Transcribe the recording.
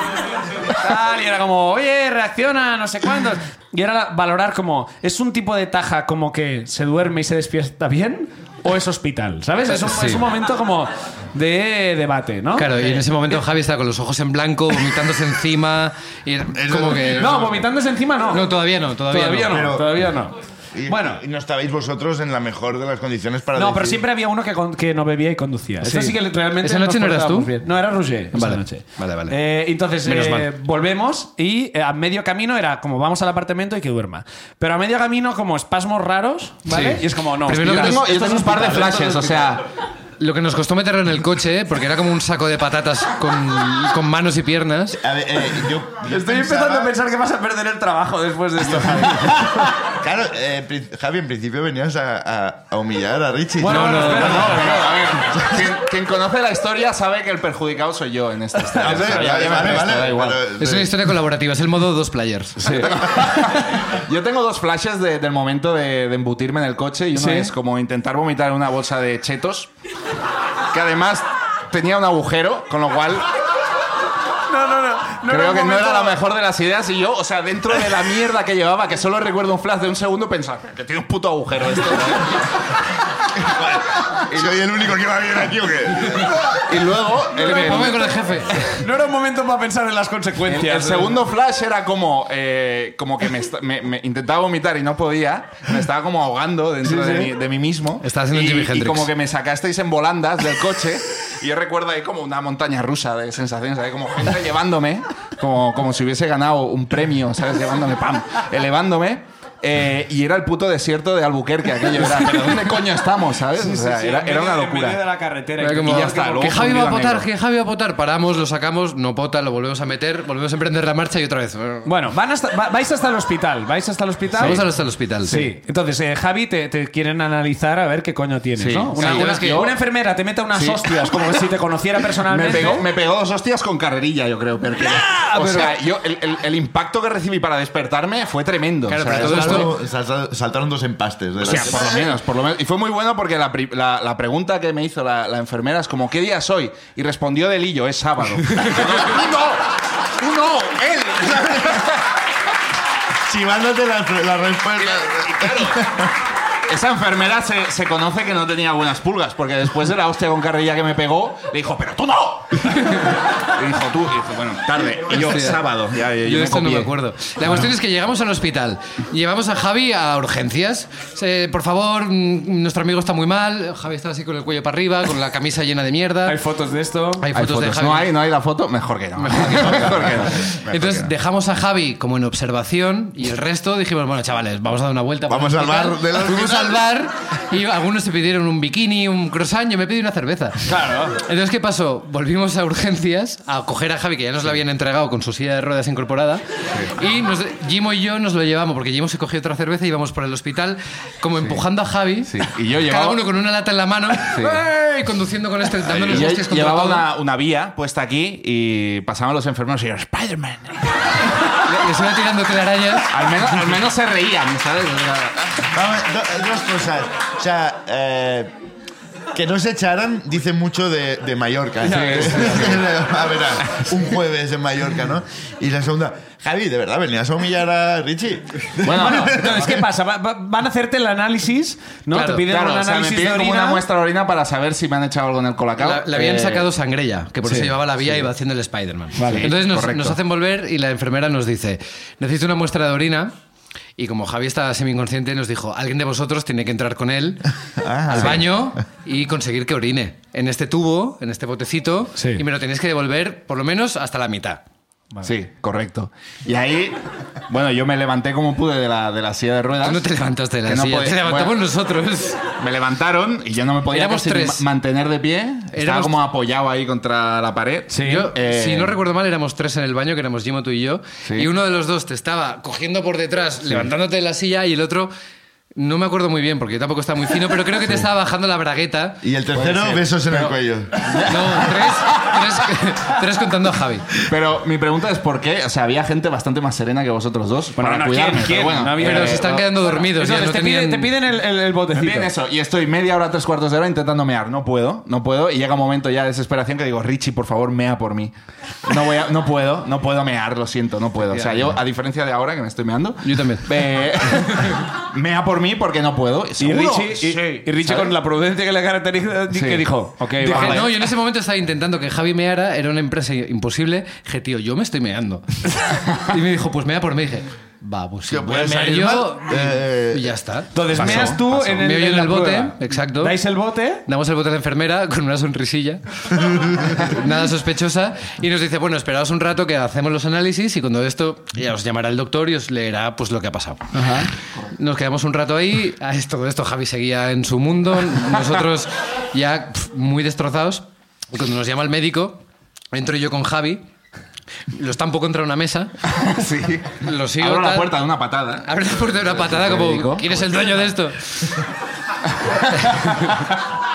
Tal, y era como, oye, reacciona, no sé cuántos. Y era la- valorar como, ¿es un tipo de taja como que se duerme y se despierta bien? ¿O es hospital? ¿Sabes? Es un, Sí. es un momento como de debate, ¿no? Claro, y en ese momento Javi estaba con los ojos en blanco, vomitándose encima. Y era como que. No, vomitándose encima no. No, todavía no, todavía, Todavía no, no. Pero- todavía no. Y- Bueno, Y no estabais vosotros en la mejor de las condiciones para no, pero decir- siempre había uno que, con- que no bebía y conducía. Eso Sí. sí que realmente. ¿Esa noche nos no eras portábamos tú? bien. No, era Roger. esa Vale, noche. vale, vale. Eh, entonces, Menos eh, mal. volvemos y eh, a medio camino era como vamos al apartamento y que duerma. Pero a medio camino, como espasmos raros, ¿vale? Sí. Y es como, no. Primero yo hostia, tengo, yo esto es tengo un par de hospital, flashes, esto o es sea, Lo que nos costó meterlo en el coche, ¿eh? porque era como un saco de patatas con, con manos y piernas. A ver, eh, yo, yo Estoy pensaba- empezando a pensar que vas a perder el trabajo después de esto. Claro, eh, pri- Javi, en principio venías a, a- a humillar a Richie. Bueno, bueno, espera, no, pero, a ver, quien, quien conoce la historia sabe que el perjudicado soy yo en este A esta historia. ver, O sea, ya- vale, ya me vale, presto, vale, da igual. pero- eh, Es una historia colaborativa, es el modo dos players. Yo tengo dos flashes de- del momento de, de embutirme en el coche y uno ¿Sí? es como intentar vomitar en una bolsa de chetos, que además tenía un agujero, con lo cual No, no, no. no era creo un que no momento- era la mejor de las ideas y yo, o sea, dentro de la mierda que llevaba, que solo recuerdo un flash de un segundo pensar que tiene un puto agujero esto. Soy el único que va bien aquí, ¿o qué? Y luego el, el- Ponme con el jefe. No era un momento para pensar en las el- consecuencias. el segundo flash era como, eh, como que me, esta- me- me intentaba vomitar y no podía, me estaba como ahogando dentro De, mí, de mí mismo. Estaba haciendo y, Jimi y Hendrix. como que me sacasteis en volandas del coche y yo recuerdo ahí como una montaña rusa de sensaciones, ahí como gente llevándome, como, como si hubiese ganado un premio, ¿sabes? Llevándome, pam, elevándome. eh, y era el puto desierto de Albuquerque aquello. Era, ¿pero dónde coño estamos, sabes? O sea, Sí, era, en era una medio- en medio de locura. la carretera. Era como, Y ya está, luego que Javi va a fundido a potar, negro. que Javi va a potar. Paramos, lo sacamos, no pota, lo volvemos a meter, volvemos a emprender la marcha y otra vez. Bueno, van hasta- va- vais hasta el hospital. ¿Vais hasta el hospital? Vamos hasta el hospital. Sí. Entonces, eh, Javi, te, te quieren analizar a ver qué coño tienes, Sí. ¿no? Sí, Una, el tema una- es que- una enfermera te mete unas Sí. hostias como si te conociera Me personalmente. pegó, me pegó dos hostias con carrerilla, yo creo. Porque, o sea, yo, el, el- el impacto que recibí para despertarme fue tremendo. Claro, o sea, pero es todo esto- Saltaron- salta- Saltaron dos empastes. de O sea, la- por lo menos, por lo menos. Y fue muy bueno porque la, pri- la- la pregunta que me hizo la, la enfermera es como, ¿qué día es hoy? Y respondió de Lillo, es sábado. ¡Uno! ¡Uno! ¡Él! Chivándote las, las respuestas. Y claro, Esa enfermera se, se conoce que no tenía buenas pulgas, porque después de la hostia con carrilla que me pegó, le dijo, pero tú no. Y dijo, tú. Y dijo, bueno, tarde. Y yo, Hostia. sábado. Ya, ya, yo, Yo de me esto no me copié. acuerdo. La cuestión es que llegamos al hospital, llevamos a Javi a urgencias. Eh, por favor, mm, nuestro amigo está muy mal. Javi está así con el cuello para arriba, con la camisa llena de mierda. Hay fotos de esto. Hay Hay fotos de fotos. Javi. No hay, no hay la foto, mejor que no. Mejor que no. Mejor Entonces que no. dejamos a Javi como en observación y el resto dijimos, bueno, chavales, vamos a dar una vuelta. por Vamos el al hospital". bar del Fuimos hospital. al bar y algunos se pidieron un bikini, un croissant, yo me pedí una cerveza. Claro. Entonces, ¿qué pasó? Volvimos a urgencias a coger a Javi, que ya nos la habían entregado con su silla de ruedas incorporada. Y nos, Jimo y yo nos lo llevamos, porque Jimo se cogió otra cerveza y íbamos por el hospital, como empujando a Javi. Sí, y yo Cada llevaba- uno con una lata en la mano, ¡ey! conduciendo con este, Y dándonos yo hostias contra llevaba todo. una, una vía puesta aquí y pasaban los enfermeros y yo, Spider-Man. Le- Les iba tirando telarañas. Al menos, al menos se reían, ¿sabes? O sea, Vamos, do- eh, dos cosas. O sea, eh, que no se echaran dice mucho de, de Mallorca. a ver, a- un jueves en Mallorca, ¿no? Y la segunda, Javi, ¿de verdad venías a humillar a Richie? Bueno, no. Entonces, ¿qué pasa? Va- va- van a hacerte el análisis, ¿no? Claro, Te piden Claro, un o sea, me análisis piden de como orina. una muestra de orina para saber si me han echado algo en el colacao. La- Le habían Eh, sacado sangre ya, que por sí, eso llevaba la vía y iba haciendo el Spider-Man. Vale, Entonces nos, correcto. nos hacen volver y la enfermera nos dice, necesito una muestra de orina. Y como Javi está semi-inconsciente, nos dijo, alguien de vosotros tiene que entrar con él Ah, al baño y conseguir que orine. En este tubo, en este botecito, Sí. y me lo tenéis que devolver por lo menos hasta la mitad. Sí, correcto. Y ahí, bueno, yo me levanté como pude de la, de la silla de ruedas. Tú no te levantaste de la Que no silla, podía- te levantamos bueno. nosotros. Me levantaron y yo no me podía Éramos casi ni tres. ma- mantener de pie. Estaba Éramos- como apoyado ahí contra la pared. Sí. Yo, Eh, si no recuerdo mal, éramos tres en el baño, que éramos Jimo, tú y yo. Sí. Y uno de los dos te estaba cogiendo por detrás, levantándote de la silla, y el otro, no me acuerdo muy bien, porque yo tampoco estaba muy fino, pero creo que te estaba bajando la bragueta. Y el tercero, besos en el cuello. No, tres, tres, tres contando a Javi. Pero mi pregunta es por qué. O sea, había gente bastante más serena que vosotros dos Bueno, para no, cuidarme. ¿quién? Pero ¿quién? bueno, eh, No había- Pero se están quedando dormidos. ya Entonces, no te, piden, tenían- te piden el, el- el botecito. Bien, Mm. eso. Y estoy media hora, tres cuartos de hora intentando mear. No puedo, no puedo. Y llega un momento ya de desesperación que digo, Richie, por favor, mea por mí. No, voy a- no puedo, no puedo mear, lo siento, no puedo. O sea, yo, a diferencia de ahora que me estoy meando. Yo también. eh, mea por mí porque no puedo. Y ¿Seguro? Richie, y, y Richie ¿Sabes? con la prudencia que le caracteriza, Sí. que dijo, ok, Dije, vale. Dije, no, yo en ese momento estaba intentando que Javi meara, era una empresa imposible. Dije, tío, yo me estoy meando. y me dijo, pues mea por mí. Dije, va, pues sí, Tío, voy a puede mear salir yo. mal. Eh, y ya está. Entonces, Pasó, meas tú pasó. en Me el, oyen la el bote, prueba. exacto. Dais el bote. Damos el bote a la enfermera con una sonrisilla, nada sospechosa, y nos dice, bueno, esperaos un rato que hacemos los análisis y cuando esto ya os llamará el doctor y os leerá pues lo que ha pasado. Nos quedamos un rato ahí, a esto, todo esto Javi seguía en su mundo, nosotros ya pf, muy destrozados, y cuando nos llama el médico, entro yo con Javi, lo estampo contra una mesa, Sí. Lo sigo, Abro la tal. puerta de una patada. ¿eh? abre la puerta de una patada médico? como, ¿quién es el dueño de esto?